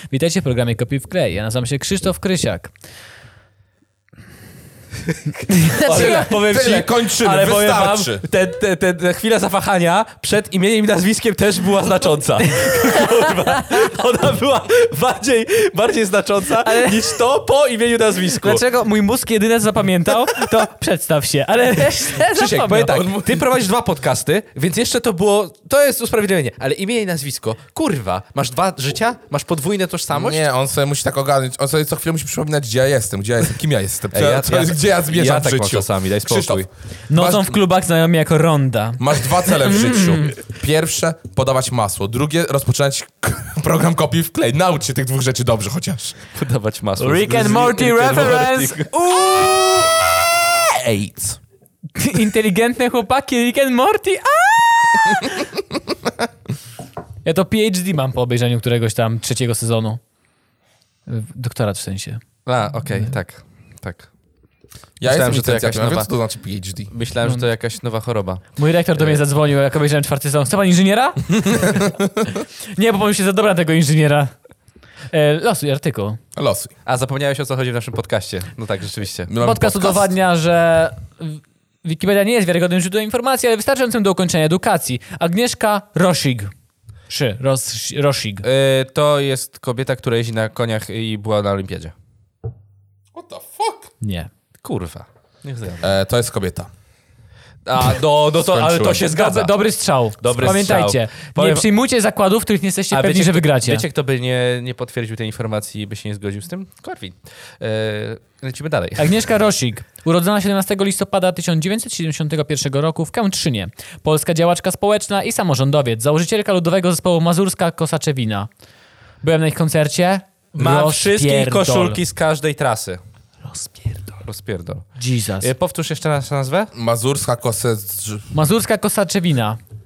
Witajcie w programie Kopi w Klej. Ja nazywam się Krzysztof Krysiak. Tyle, powiem tyle, ci, kończymy, ale powiem wam, wystarczy. te, te, te, te chwila zawahania przed imieniem i nazwiskiem też była znacząca. Kurwa. Ona była bardziej, bardziej znacząca niż to po imieniu i nazwisku. Dlaczego mój mózg jedyne zapamiętał, to przedstaw się, ale Krzysiek, powiem tak, ty prowadzisz dwa podcasty, więc jeszcze to było, to jest usprawiedliwienie, ale imię i nazwisko, kurwa, masz dwa życia? Masz podwójną tożsamość? Nie, on sobie musi tak ogarnąć. On sobie co chwilę musi przypominać, gdzie ja jestem, gdzie ja jestem, kim ja jestem, co, Ej, ja- co, ja- gdzie ja zmierzam ja tak w mam życiu. czasami, daj spokój. Krzysztof, Nocą masz- w klubach znajomi jako Ronda. Masz dwa cele w życiu. Pierwsze, podawać masło. Drugie, rozpoczynać k- program kopii w klej. Naucz się tych dwóch rzeczy dobrze chociaż. Podawać masło. Rick and Z- z- Morty Rick and reference. Morty. AIDS. Inteligentne chłopaki, Rick and Morty. aaa! Ja to PhD mam po obejrzeniu któregoś tam trzeciego sezonu. W- Doktorat w sensie. A, okej, tak, tak. Ja Myślałem, że to jestem jakaś licencjatem, a wiem, nowa- co to znaczy PhD. Myślałem, No, że to jakaś nowa choroba. Mój rektor E. do mnie zadzwonił, jak obejrzałem czwarty sezon. Chce pan inżyniera? Nie, bo pomyślałem się, za dobra tego inżyniera. E, losuj artykuł. Losuj. A zapomniałeś o co chodzi w naszym podcaście. No tak, rzeczywiście. My mamy Podcast udowadnia, że w- Wikipedia nie jest wiarygodnym źródłem informacji, ale wystarczającym do ukończenia edukacji. Agnieszka Rosig. Szy, Ros, Rosig. Y, to jest kobieta, która jeździ na koniach i była na olimpiadzie. What the fuck? Nie. Kurwa. Niech zgadza. E, to jest kobieta. A, no, no to, ale to Skończyłem. się Dobry, zgadza. dobry strzał. Dobry Pamiętajcie, strzał. nie Powiem- przyjmujcie zakładów, w których nie jesteście A pewni, wiecie, że kto- wygracie. Wiecie, kto by nie, nie potwierdził tej informacji i by się nie zgodził z tym? Korwin. E, lecimy dalej. Agnieszka Rosik, urodzona 17 listopada 1971 roku w Kętrzynie. Polska działaczka społeczna i samorządowiec, założycielka ludowego zespołu Mazurska Kosaczewina. Byłem na ich koncercie. Ma Rozpierdol. wszystkie koszulki z każej trasy. Rozpierdol. Rozpierdol. Jesus. E, powtórz jeszcze naszą nazwę. Mazurska kose... drz- Mazurska Kosaczewina.